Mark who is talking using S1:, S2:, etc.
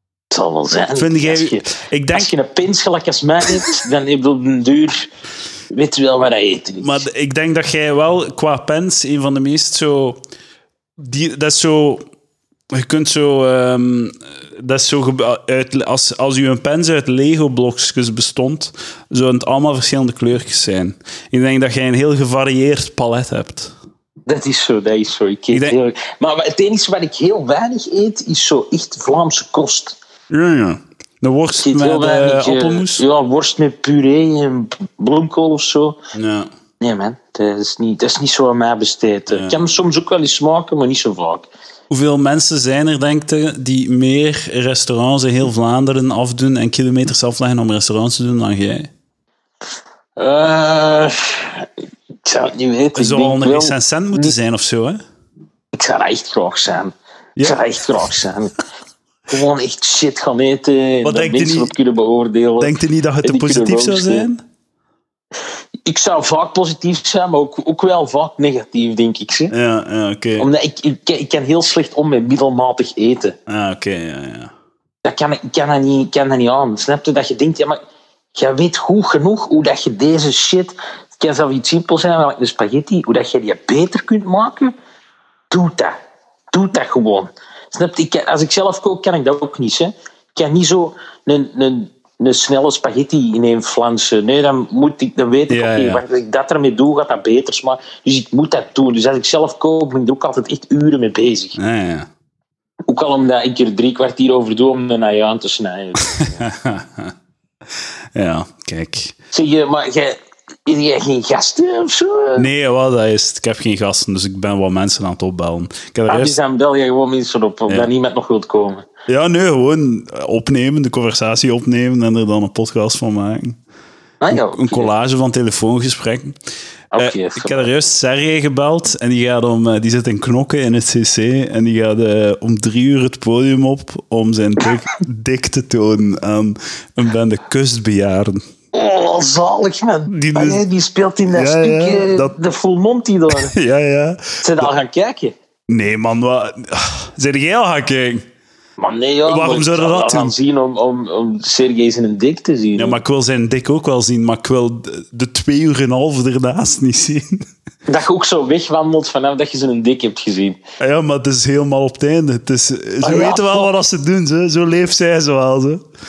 S1: Het zal wel zijn.
S2: Vind jij-
S1: Als je,
S2: ik denk-
S1: als je een pins gelijk als mij hebt, dan heb je op den duur... Weet je wel wat hij eet.
S2: Maar d- ik denk dat jij wel qua pens een van de meest zo... Die, dat is zo... Je kunt zo... ehm, dat is zo ge- uit, als, als je een pens uit Lego-blokjes bestond, zouden het allemaal verschillende kleurtjes zijn. Ik denk dat jij een heel gevarieerd palet hebt.
S1: Dat is zo, dat is zo. Ik eet
S2: Ik denk-
S1: heel... Maar het enige wat ik heel weinig eet, is zo echt Vlaamse kost.
S2: Ja, ja. De
S1: Ik
S2: worst
S1: eet
S2: met
S1: heel
S2: eh,
S1: weinig... eh,
S2: appelmoes.
S1: ja, worst met puree en b- bloemkool of zo.
S2: Ja.
S1: Nee, man. Dat is niet, dat is niet zo aan mij besteed. Ik kan hem soms ook wel eens smaken, maar niet zo vaak.
S2: Hoeveel mensen zijn er, denk je, die meer restaurants in heel Vlaanderen afdoen en kilometers afleggen om restaurants te doen dan jij?
S1: Eh, ik zou het niet weten.
S2: Er
S1: Ik
S2: zou al
S1: denk
S2: een
S1: wel,
S2: recensent moeten zijn of zo, hè?
S1: ik zou dat echt graag zijn.
S2: Ja.
S1: Ik zou dat echt graag zijn. Gewoon echt shit gaan eten en
S2: Wat
S1: daar
S2: denkt u
S1: mensen
S2: niet-
S1: op kunnen beoordelen.
S2: Denkt u niet dat het te
S1: En die kunnen
S2: positief zou
S1: roasten.
S2: zijn?
S1: ik zou vaak positief zijn, maar ook, ook wel vaak negatief, denk ik. Hè?
S2: Ja, ja oké.
S1: Omdat ik, ik, ik kan heel slecht om met middelmatig eten.
S2: Ah, oké, ja, ja.
S1: Dat kan, ik- ik kan, dat niet, ik kan dat niet aan. Snap je? Dat je denkt, ja, maar jij weet goed genoeg hoe dat je deze shit... Het kan zelfs iets simpels zijn, maar de spaghetti, hoe dat je die beter kunt maken, doe dat. Doe dat gewoon. Snap je? Ik kan- als ik zelf kook, kan ik dat ook niet. Hè? Ik kan niet zo een, een, een snelle spaghetti in één flansen. Nee, dan, moet ik, dan weet ik,
S2: Ja,
S1: oké,
S2: ja.
S1: wat ik dat ermee doe, gaat dat beter smaken. Dus ik moet dat doen. Dus als ik zelf kook, ben ik er ook altijd echt uren mee bezig.
S2: Ah, ja.
S1: Ook al omdat ik er drie kwartier over doe om een naai aan te snijden.
S2: ja, kijk.
S1: zeg je, maar jij, is jij geen gasten of zo?
S2: Nee, wat dat is het. Ik heb geen gasten, dus ik ben wat mensen aan het opbellen. Ik heb er
S1: Ah,
S2: eerst-
S1: dus dan bel je gewoon mensen op, omdat
S2: Ja.
S1: niemand nog wilt komen.
S2: Ja, nee, gewoon opnemen, de conversatie opnemen en er dan een podcast van maken.
S1: Ah, ja,
S2: Een
S1: oké. Ah,
S2: collage van telefoongesprekken.
S1: Oké,
S2: Eh, ik heb er juist Sergej gebeld en die, gaat om, eh, die zit in knokken in het CC en die gaat eh, om drie uur het podium op om zijn dik, dik te tonen aan een bende kustbejaarden.
S1: Oh, zalig, man.
S2: Die
S1: Die,
S2: dus-
S1: die speelt in dat
S2: Ja,
S1: stuk
S2: ja,
S1: eh,
S2: dat-
S1: de Full Monty daar.
S2: Ja, ja.
S1: Zijn al gaan kijken?
S2: Nee, man, wat. Ah, Zijn jij al gaan kijken?
S1: Maar nee, ja,
S2: Waarom
S1: maar ik
S2: zouden we dat
S1: zou wel gaan
S2: doen?
S1: zien om, om, om Sergej zijn dik te zien.
S2: Ja, maar ik wil zijn dik ook wel zien, maar ik wil de, de twee uur en een half ernaast niet zien.
S1: Dat je ook zo wegwandelt vanaf dat je zijn dik hebt gezien.
S2: Ah Ja, maar het is helemaal op het einde. Het is, ze
S1: Ah, ja,
S2: weten wel wat dat ze doen, ze. zo leeft zij ze wel. Ze.